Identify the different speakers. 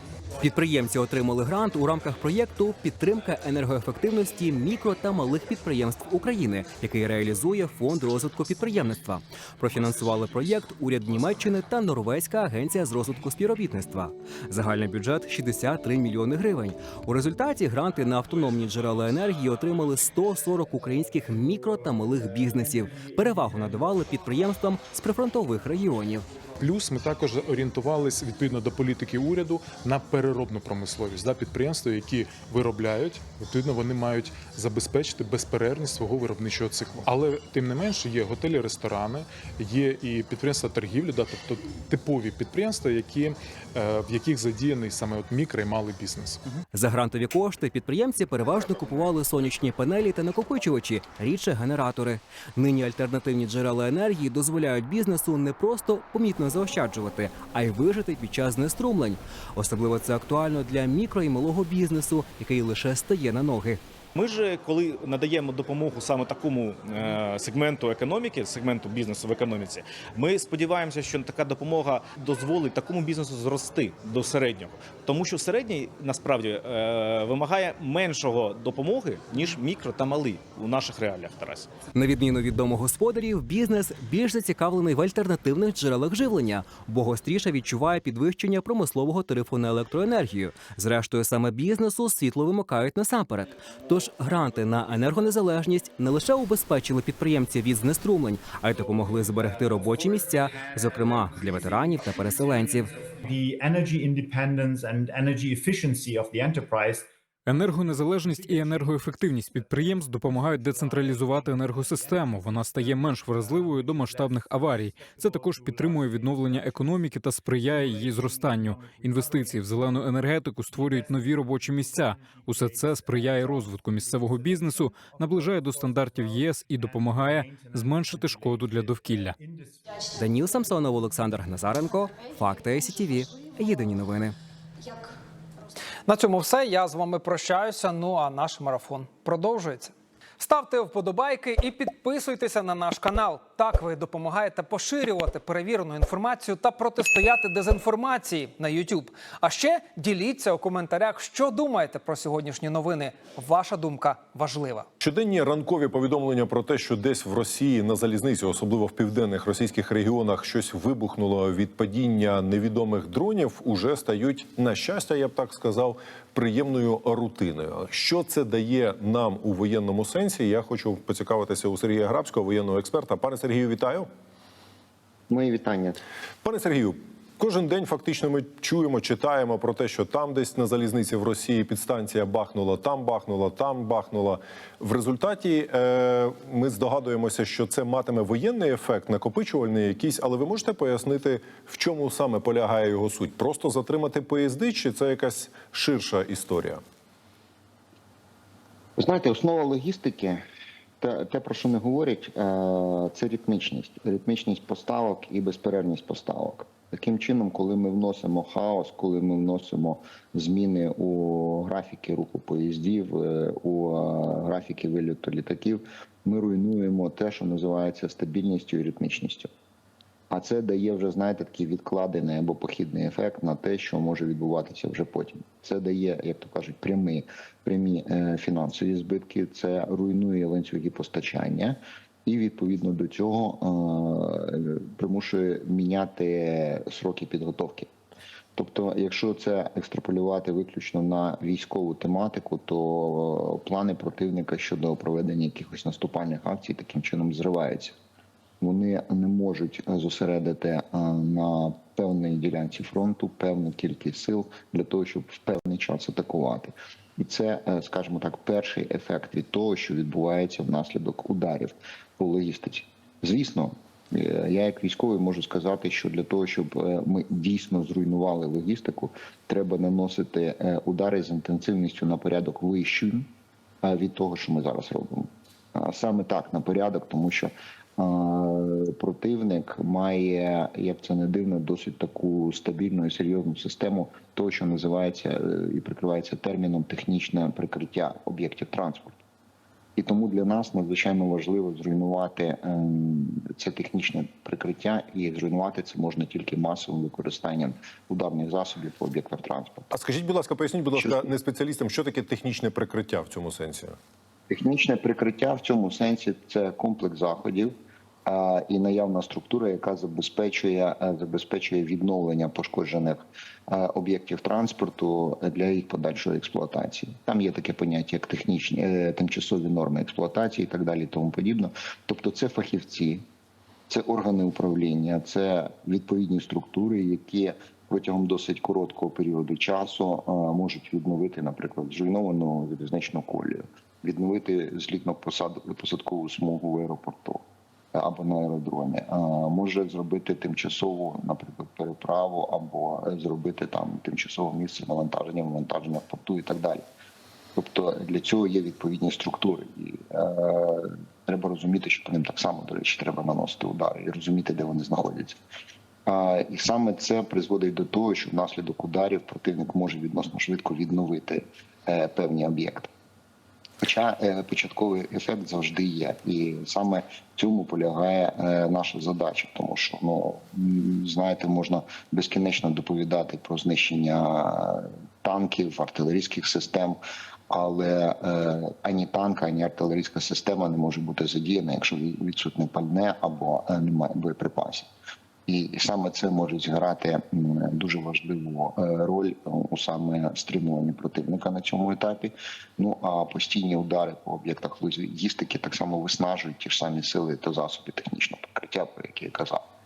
Speaker 1: Підприємці отримали грант у рамках проєкту Підтримка енергоефективності мікро та малих підприємств України, який реалізує фонд розвитку підприємництва. Профінансували проєкт уряд Німеччини та Норвезька агенція з розвитку співробітництва. Загальний бюджет 63 мільйони гривень. У результаті гранти на автономні джерела енергії отримали 140 українських мікро та малих бізнесів. Перевагу надавали підприємствам з прифронтових регіонів.
Speaker 2: Плюс ми також орієнтувалися відповідно до політики уряду на переробну промисловість. Да, підприємства, які виробляють, відповідно, вони мають забезпечити безперервність свого виробничого циклу. Але тим не менше є готелі, ресторани, є і підприємства торгівлі, да, тобто типові підприємства, які е, в яких задіяний саме от мікро і малий бізнес.
Speaker 1: За грантові кошти підприємці переважно купували сонячні панелі та накопичувачі, рідше генератори. Нині альтернативні джерела енергії дозволяють бізнесу не просто помітно заощаджувати, а й вижити під час знеструмлень. Особливо це актуально для мікро і малого бізнесу, який лише стає на ноги.
Speaker 3: Ми ж, коли надаємо допомогу саме такому е, сегменту економіки, сегменту бізнесу в економіці, ми сподіваємося, що така допомога дозволить такому бізнесу зрости до середнього, тому що середній насправді е, вимагає меншого допомоги ніж мікро та малий у наших реаліях. Тарас.
Speaker 1: На відміну від домогосподарів, бізнес більш зацікавлений в альтернативних джерелах живлення, бо гостріше відчуває підвищення промислового тарифу на електроенергію. Зрештою, саме бізнесу світло вимикають насамперед. Тож Тож гранти на енергонезалежність не лише убезпечили підприємців від знеструмлень, а й допомогли зберегти робочі місця, зокрема для ветеранів та переселенців.
Speaker 4: the energy independence and energy efficiency of the enterprise
Speaker 5: Енергонезалежність і енергоефективність підприємств допомагають децентралізувати енергосистему. Вона стає менш вразливою до масштабних аварій. Це також підтримує відновлення економіки та сприяє її зростанню. Інвестиції в зелену енергетику створюють нові робочі місця. Усе це сприяє розвитку місцевого бізнесу, наближає до стандартів ЄС і допомагає зменшити шкоду для довкілля.
Speaker 1: Даніл Самсонов, Олександр Назаренко, Факти СІТІВІ. Єдині новини.
Speaker 6: На цьому все. Я з вами прощаюся. Ну а наш марафон продовжується. Ставте вподобайки і підписуйтеся на наш канал. Так ви допомагаєте поширювати перевірену інформацію та протистояти дезінформації на YouTube. А ще діліться у коментарях, що думаєте про сьогоднішні новини. Ваша думка важлива.
Speaker 7: Щоденні ранкові повідомлення про те, що десь в Росії на залізниці, особливо в південних російських регіонах, щось вибухнуло від падіння невідомих дронів, уже стають на щастя, я б так сказав, приємною рутиною. Що це дає нам у воєнному сенсі? Я хочу поцікавитися у Сергія Грабського, воєнного експерта. Пане Сергію, вітаю.
Speaker 8: Мої вітання.
Speaker 7: Пане Сергію, кожен день фактично ми чуємо, читаємо про те, що там десь на залізниці в Росії підстанція бахнула, там бахнула, там бахнула. В результаті е, ми здогадуємося, що це матиме воєнний ефект, накопичувальний якийсь, але ви можете пояснити, в чому саме полягає його суть? Просто затримати поїзди, чи це якась ширша історія?
Speaker 8: Ви знаєте, основа логістики, те, те, про що не говорять, е, це ритмічність, ритмічність поставок і безперервність поставок. Таким чином, коли ми вносимо хаос, коли ми вносимо зміни у графіки руху поїздів, е, у е, графіки виліту літаків, ми руйнуємо те, що називається стабільністю і ритмічністю. А це дає вже, знаєте, такий відкладений або похідний ефект на те, що може відбуватися вже потім. Це дає, як то кажуть, прямі прямі е, фінансові збитки. Це руйнує ланцюги постачання, і відповідно до цього е, примушує міняти сроки підготовки. Тобто, якщо це екстраполювати виключно на військову тематику, то плани противника щодо проведення якихось наступальних акцій таким чином зриваються вони не можуть зосередити е, на певній ділянці фронту певну кількість сил для того, щоб в певний час атакувати. І це, е, скажімо так, перший ефект від того, що відбувається внаслідок ударів по логістиці. Звісно, е, я як військовий можу сказати, що для того, щоб е, ми дійсно зруйнували логістику, треба наносити е, удари з інтенсивністю на порядок вищою е, від того, що ми зараз робимо. Саме так на порядок, тому що е, противник має, як це не дивно, досить таку стабільну і серйозну систему, того, що називається е, і прикривається терміном технічне прикриття об'єктів транспорту. І тому для нас надзвичайно важливо зруйнувати ем, це технічне прикриття, і зруйнувати це можна тільки масовим використанням ударних засобів по об'єктах транспорту.
Speaker 7: А скажіть, будь ласка, поясніть, будь ласка, не спеціалістам, що таке технічне прикриття в цьому сенсі?
Speaker 8: Технічне прикриття в цьому сенсі це комплекс заходів і наявна структура, яка забезпечує е, забезпечує відновлення пошкоджених е, об'єктів транспорту для їх подальшої експлуатації. Там є таке поняття, як технічні е, тимчасові норми експлуатації, і так далі, тому подібне. Тобто, це фахівці, це органи управління, це відповідні структури, які протягом досить короткого періоду часу можуть відновити, наприклад, зруйновану залізничну колію, відновити злітно посадкову смугу в аеропорту е, або на аеродромі, Е, може зробити тимчасову, наприклад, переправу, або е, зробити там тимчасове місце навантаження, вивантаження в порту і так далі. Тобто для цього є відповідні структури, і е, треба розуміти, що по ним так само, до речі, треба наносити удари і розуміти, де вони знаходяться. А, і саме це призводить до того, що внаслідок ударів противник може відносно швидко відновити е, певні об'єкти. Хоча е, початковий ефект завжди є, і саме в цьому полягає е, наша задача, тому що ну знаєте, можна безкінечно доповідати про знищення танків, артилерійських систем, але е, ані танк, ані артилерійська система не може бути задіяна, якщо відсутне пальне або е, немає боєприпасів. І, саме це може зіграти дуже важливу е, роль у саме стримуванні противника на цьому етапі. Ну а постійні удари по об'єктах логістики так само виснажують ті ж самі сили та засоби технічного покриття, про які я казав.